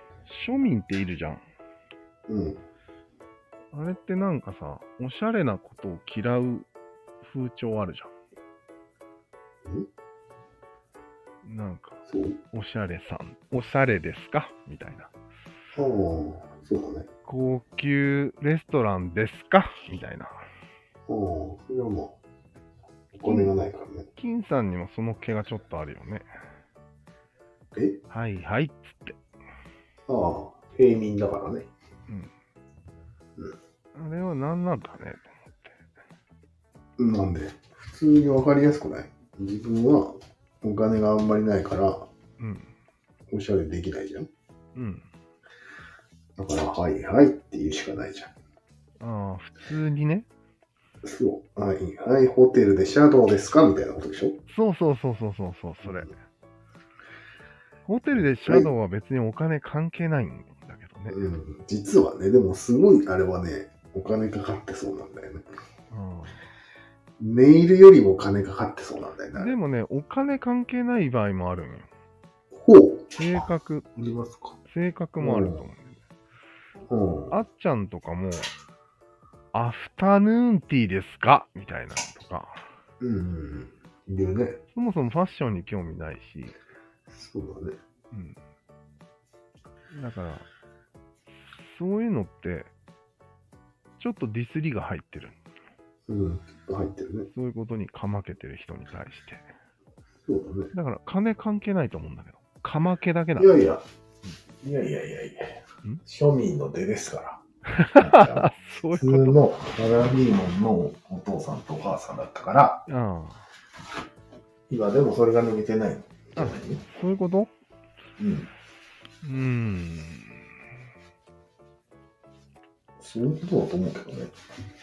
庶民っているじゃん。うん。あれってなんかさ、おしゃれなことを嫌う風潮あるじゃん。なんか、そう。おしゃれさん、おしゃれですかみたいな。ああ、そうだね。高級レストランですかみたいな。ああ、それはもう、お金がないからね。金さんにもその気がちょっとあるよね。えはいはいっつって。ああ、平民だからね。あれは何なんかね。なんで普通にわかりやすくない自分はお金があんまりないから、うん。おしゃれできないじゃん。うん。だから、はいはいって言うしかないじゃん。ああ、普通にね。そう。はいはい、ホテルでシャドウですかみたいなことでしょそうそうそうそうそうそう、それ。ホテルでシャドウは別にお金関係ないんだけどね。うん。実はね、でもすごいあれはね、お金かかってそうなんだよね。ネイルよりもお金かかってそうなんだよねうん、あれで。もね、お金関係ない場合もあるんよ。ほう。性あ格、りますか。性格もあると思う。うん。あっちゃんとかも、アフタヌーンティーですかみたいなのとか。うん。いるね。そもそもファッションに興味ないし。そうだね。うん。だから、そういうのって、ちょっとディスりが入ってる。うん。入ってるね。そういうことにかまけてる人に対して。そうだね。。だから金関係ないと思うんだけど。かまけだけないやいや、いやいやいやいやん、庶民の出ですかあら。 そういう普通このサラリーマンのお父さんとお母さんだったから、と。ああ、今でもそれが抜けてないの。あそういうことうん。うーん。そういうことだと思うけどね。